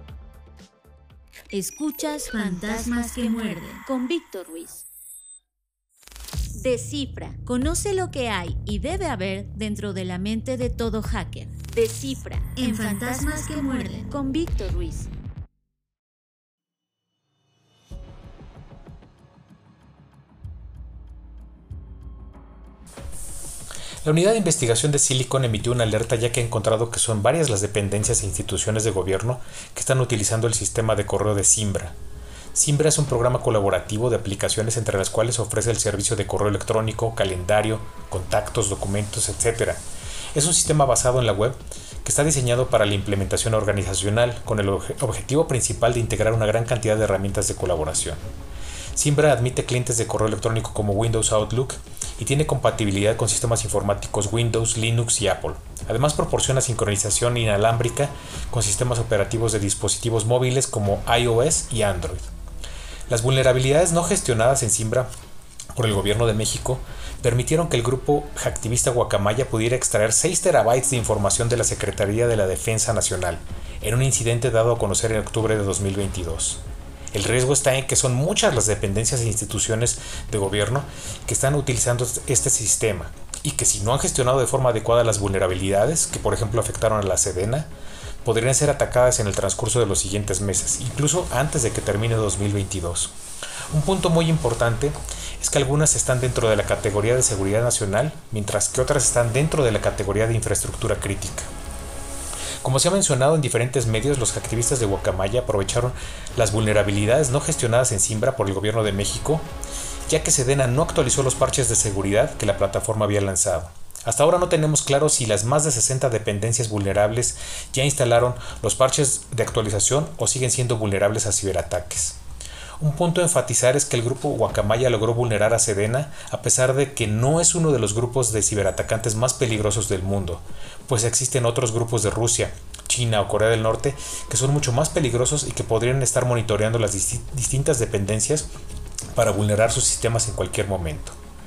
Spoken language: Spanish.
Escuchas Fantasmas que Muerden con Víctor Ruiz. Descifra. Conoce lo que hay y debe haber dentro de la mente de todo hacker. Descifra. En Fantasmas que Muerden. Con Víctor Ruiz. La unidad de investigación de Silicon emitió una alerta ya que ha encontrado que son varias las dependencias e instituciones de gobierno que están utilizando el sistema de correo de Simbra, Simbra es un programa colaborativo de aplicaciones entre las cuales ofrece el servicio de correo electrónico, calendario, contactos, documentos, etc. Es un sistema basado en la web que está diseñado para la implementación organizacional con el objetivo principal de integrar una gran cantidad de herramientas de colaboración. Simbra admite clientes de correo electrónico como Windows Outlook y tiene compatibilidad con sistemas informáticos Windows, Linux y Apple. Además proporciona sincronización inalámbrica con sistemas operativos de dispositivos móviles como iOS y Android. Las vulnerabilidades no gestionadas en Simbra por el gobierno de México permitieron que el grupo hacktivista Guacamaya pudiera extraer 6 terabytes de información de la Secretaría de la Defensa Nacional en un incidente dado a conocer en octubre de 2022. El riesgo está en que son muchas las dependencias e instituciones de gobierno que están utilizando este sistema y que si no han gestionado de forma adecuada las vulnerabilidades que por ejemplo afectaron a la Sedena, podrían ser atacadas en el transcurso de los siguientes meses, incluso antes de que termine 2022. Un punto muy importante es que algunas están dentro de la categoría de seguridad nacional, mientras que otras están dentro de la categoría de infraestructura crítica. Como se ha mencionado en diferentes medios, los activistas de Guacamaya aprovecharon las vulnerabilidades no gestionadas en Simbra por el gobierno de México, ya que Sedena no actualizó los parches de seguridad que la plataforma había lanzado. Hasta ahora no tenemos claro si las más de 60 dependencias vulnerables ya instalaron los parches de actualización o siguen siendo vulnerables a ciberataques. Un punto a enfatizar es que el grupo Guacamaya logró vulnerar a Sedena a pesar de que no es uno de los grupos de ciberatacantes más peligrosos del mundo, pues existen otros grupos de Rusia, China o Corea del Norte que son mucho más peligrosos y que podrían estar monitoreando las distintas dependencias para vulnerar sus sistemas en cualquier momento.